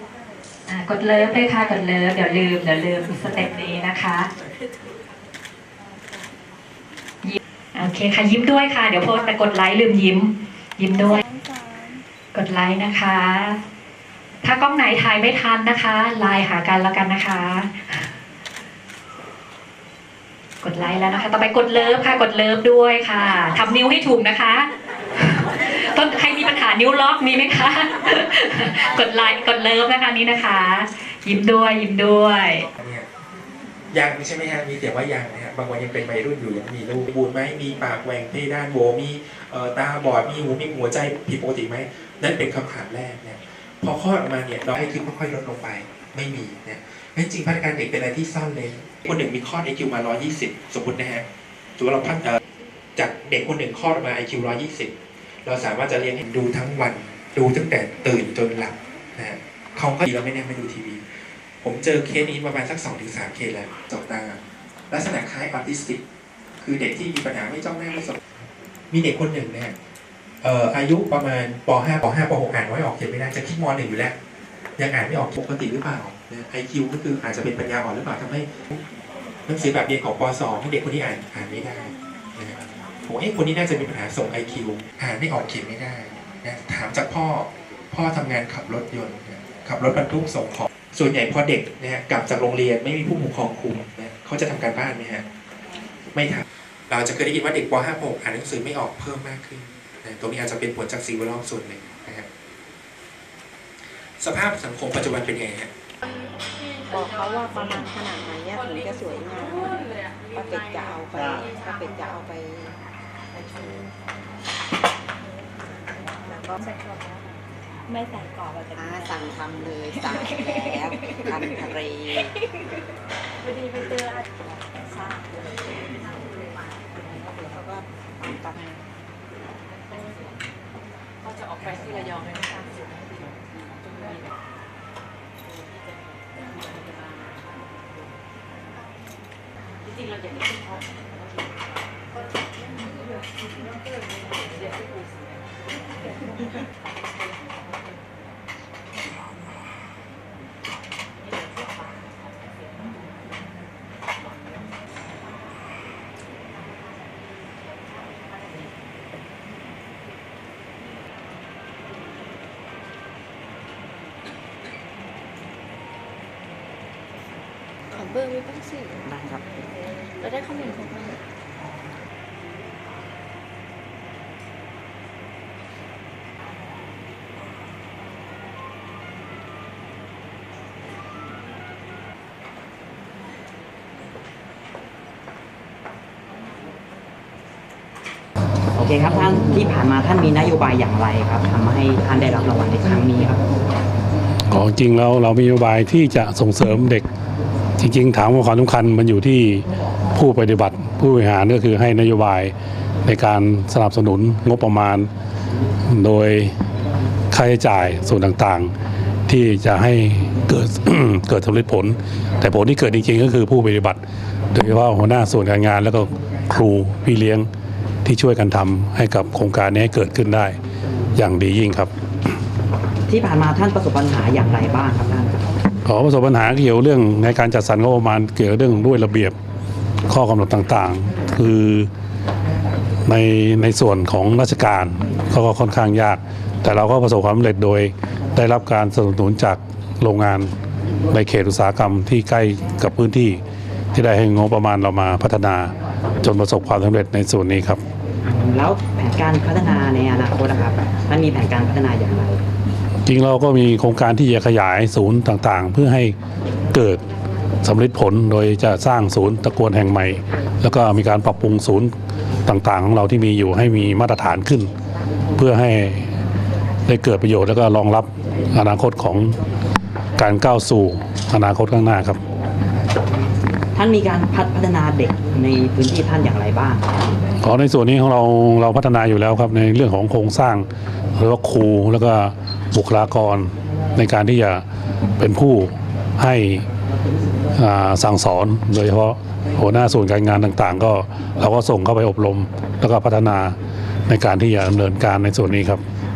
กดเลิฟเลยค่ะกดเลิฟเดี๋ยวลืมเดี๋ยวลืมสเต็ปนี้นะคะยิ้มโอเคค่ะยิ้มด้วยค่ะ เดี๋ยวโพสต์ไปกดไลค์ลืมยิ้ม ยิ้มด้วย กดไลค์นะคะ ถ้ากล้องไหนถ่ายไม่ทันนะคะ ไลน์หากันแล้วกันนะคะ กดไลค์แล้วนะคะ ต่อไปกดเลิฟค่ะ กดเลิฟด้วยค่ะทำนิ้วให้ถูกนะคะ ครมีปัญหานิ้วล็อกมีไหมคะ กดไลค์กดเลิฟนะคะนี้นะคะ ยิ้มด้วยยิ้มด้วยเนี่ยยังใช่ไหมฮะ มีเสียงว่ายังนะฮะ บางวันยังเป็นวัยรุ่นอยู่ยังมีลูกบูดไหมมีปากแหว่งเพดานโหวมีตาบอด มีหู มีหัวใจผิดปกติไหม นั่นเป็นคำถามแรกเนี่ย พอคลอดออกมาเนี่ยเราให้ขึ้นค่อยๆลดลงไป ไม่มีเนี่ยงั้นจริงพัฒนาการเด็กเป็นอะไรที่ซ่อนเลนคนหนึ่งมีคลอด IQ มา 120 สมมตินะฮะถือว่าเราพัฒนาจากเด็กคนหนึ่งคลอดออกมา IQ 120 เราสามารถจะเลี้ยงให้ดูทั้งวัน ดูตั้งแต่ตื่นจนหลับนะฮะเขาก็ดีเราไม่แน่ไม่ดูทีวี ผมเจอเคสนี้ประมาณสักสองถึงสามเคสแล้วจบตา ลักษณะคล้ายออทิสติก คือเด็กที่มีปัญหาไม่จ้องหน้าไม่สบมีเด็กคนหนึ่งเนี่ยเอ่ออายุประมาณป .5 ป .5 ป .6 อ่านไว้ออกเขียนไม่ได้จะคิดม .1 อยู่แล้ว ยังอ่านไม่ออกปกติหรือเปล่าไอคิวก็คืออาจจะเป็นปัญญาอ่อนหรือเปล่าทำให้หนังสือแบบเรียนของป .2 ให้เด็กคนนี้อ่านอ่านไม่ได้ ผมว่าเอ้คนนี้น่าจะมีปัญหาส่ง IQ อ่านไม่ออกเขียนไม่ได้นะถามจากพ่อพ่อทำงานขับรถยนต์ขับรถบรรทุกส่งของส่วนใหญ่พอเด็กนะฮะกลับจากโรงเรียนไม่มีผู้ปกครองคุมนะเขาจะทำการบ้านไหมฮะไม่ทำเราจะเคยได้ยินว่าเด็กป .5 ป .6 อ่านหนังสือไม่ออกเพิ่มมากขึ้นนะตรงนี้อาจจะเป็นผลจากสิ่งแวดล้อมส่วนหนึ่งนะครับสภาพสังคมปัจจุบันเป็นไงฮะบอกเขาว่าประมาณขนาดไหนเนี่ยถึงจะสวยงามป้าเป็ดจะเอาไปป้าเป็ดจะเอาไป แล้วก็ไม่ใส่กรอบแต่อาสั่งทำเลยสั่งแล้วพันทะเลพอดีไปเจออาชาเดี๋ยวเขาก็ตัดเขาจะออกไปที่ระยองเลยนะคะจริงเราอยากได้ที่เขา ขอเบอร์ไว้บ้างสิได้ครับ เราได้ข้อมูลของเขา เคครับท่านที่ผ่านมาท่านมีนโยบายอย่างไรครับทำให้ท่านได้รับรางวัลในครั้งนี้ครับของจริงแล้วเรามีนโยบายที่จะส่งเสริมเด็ก จริง ๆ ถามว่าความสำคัญมันอยู่ที่ผู้ปฏิบัติผู้บริหารก็คือให้นโยบายในการสนับสนุนงบประมาณ โดยค่าใช้จ่ายส่วนต่างๆ ที่จะให้เกิดเกิดสำเร็จผล แต่ผลที่เกิดจริงๆก็คือผู้ปฏิบัติ โดยเฉพาะหัวหน้าส่วนการงานแล้วก็ครูพี่เลี้ยง ที่ช่วยกันทำให้กับโครงการนี้ให้เกิดขึ้นได้อย่างดียิ่งครับ ที่ผ่านมาท่านประสบปัญหาอย่างไรบ้างครับท่านขอประสบปัญหาเกี่ยวเรื่องในการจัดสรรงบประมาณเกี่ยวกับเรื่องด้วยระเบียบข้อกำหนดต่างๆ คือในในส่วนของราชการเขาก็ค่อนข้างยาก แต่เราก็ประสบความสำเร็จโดยได้รับการสนับสนุนจากโรงงานในเขตอุตสาหกรรมที่ใกล้กับพื้นที่ที่ได้ให้งบประมาณเรามาพัฒนา จนประสบความสำเร็จในส่วนนี้ครับ แล้วแผนการพัฒนาในอนาคตนะครับท่านมีแผนการพัฒนาอย่างไร จริงเราก็มีโครงการที่จะขยายศูนย์ต่างๆ เพื่อให้เกิดสำเร็จผลโดยจะสร้างศูนย์ตะกวนแห่งใหม่ แล้วก็มีการปรับปรุงศูนย์ต่างๆ ของเราที่มีอยู่ให้มีมาตรฐานขึ้น เพื่อให้ได้เกิดประโยชน์แล้วก็รองรับอนาคตของการก้าวสู่อนาคตข้างหน้าครับท่านมีการพัฒนาเด็กในพื้นที่ท่านอย่างไรบ้างขอในส่วนนี้ของเราเราพัฒนาอยู่แล้วครับในเรื่องของโครงสร้างหรือว่าครูแล้วก็บุคลากรในการที่จะเป็นผู้ให้สั่งสอนโดยเฉพาะหัวหน้าส่วนการงานต่างๆ ก็เราก็ส่งเข้าไปอบรม แล้วก็พัฒนาในการที่จะดำเนินการในส่วนนี้ครับ